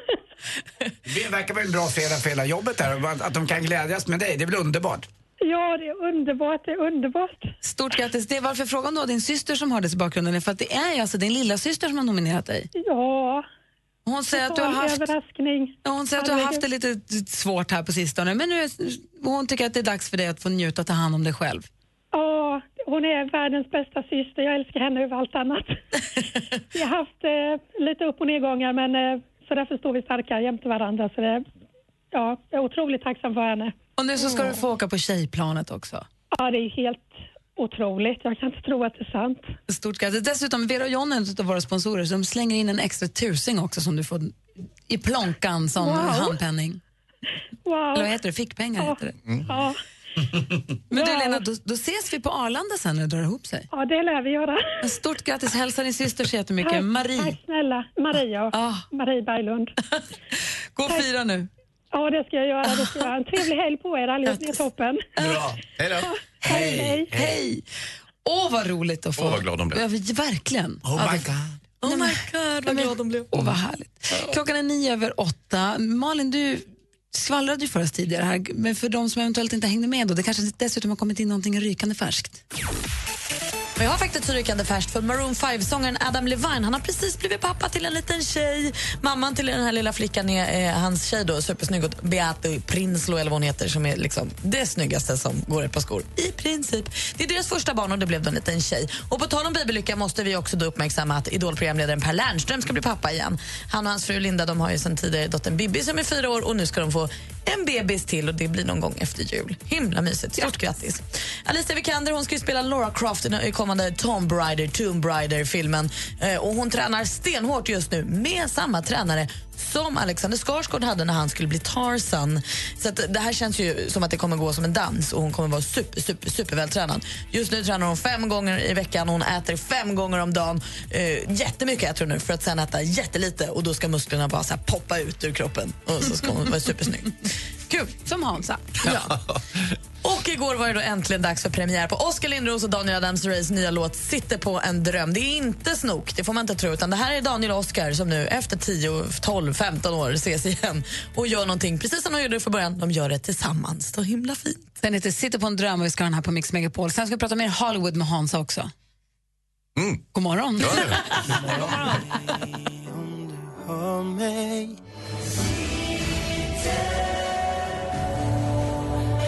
Det verkar vara en bra fredag för hela jobbet här. och Att de kan glädjas med dig, det är väl underbart? Ja, det är underbart, det är underbart. Stort grattis. Det är varför frågan då din syster som hördes i bakgrunden är för att det är ju alltså din lilla syster som har nominerat dig. Ja. Hon säger att du har Total haft... överraskning. Ja, Hon säger att du har haft det lite svårt här på sistone, men nu är, hon tycker att det är dags för dig att få njuta och ta hand om dig själv. Ja, hon är världens bästa syster. Jag älskar henne över allt annat. Vi har haft eh, lite upp och nedgångar, men eh, så därför står vi starka jämte varandra. Så det, ja, jag är otroligt tacksam för henne. Mm. Och nu så ska du få åka på tjejplanet också. Ja, det är helt otroligt. Jag kan inte tro att det är sant. Stort grattis. Dessutom, Vera och John är en av våra sponsorer, så de slänger in en extra tusing också som du får i plånkan som Wow. handpenning. Wow. Eller vad heter det? Fickpengar heter det. Ja, Men du Lena, då, då ses vi på Arlanda sen när det drar ihop sig. ja det lär vi göra. Stort grattis, hälsa din syster så jättemycket. Tack, Marie, Ah. Tack snälla. Maria. Marie Berglund. gå och fira nu. Ja, det ska jag göra. Det ska jag göra. En trevlig helg på er allihop. Ni är toppen. Bra. Hej då. Hej, hej. Äh. Hej! Åh, vad roligt att få. Åh, vad glad de blev. Ja, verkligen. Oh my god. Oh my god, vad glad de blev. Åh, vad härligt. Klockan är nio över åtta. Malin, du skvallrade ju för oss tidigare här, men för de som eventuellt inte hängde med då, det kanske dessutom har kommit in någonting rykande färskt. Men jag har faktiskt rykande färskt för Maroon 5-sångaren Adam Levine han har precis blivit pappa till en liten tjej. Mamman till den här lilla flickan är eh, hans tjej, då, supersnygg. Och Beate Prinsloo eller vad hon heter, som är liksom det snyggaste som går i ett par skor. I princip. Det är deras första barn och det blev då en liten tjej. Och på tal om babylycka måste vi också då uppmärksamma att idolprogramledaren Per Lernström ska bli pappa igen. Han och hans fru Linda de har ju sedan tidigare dottern Bibi som är fyra år och nu ska de få en bebis till och det blir någon gång efter jul. Himla mysigt. Stort grattis. Alicia Vikander hon ska ju spela Laura Croft i den- i kommande Tomb Raider, Tomb Raider-filmen. Eh, och hon tränar stenhårt just nu med samma tränare som Alexander Skarsgård hade när han skulle bli Tarzan. Så att det här känns ju som att det kommer gå som en dans och hon kommer vara super, super, super vältränad. Just nu tränar hon fem gånger i veckan och hon äter fem gånger om dagen. Eh, jättemycket äter hon nu för att sen äta jättelite och då ska musklerna bara så här poppa ut ur kroppen och så ska hon vara supersnygg. Kul, som Hansa. Och igår var det då äntligen dags för premiär på Oskar Lindros och Daniel Adams Rays nya låt Sitter på en dröm. Det är inte snok, det får man inte tro, utan det här är Daniel och Oskar som nu efter 10, 12, 15 år ses igen och gör någonting precis som de gjorde från början. De gör det tillsammans. Så himla fint. Den heter Sitter på en dröm och vi ska ha den här på Mix Megapol. Sen ska vi prata mer Hollywood med Hansa också. Mm. God morgon. Hör mig.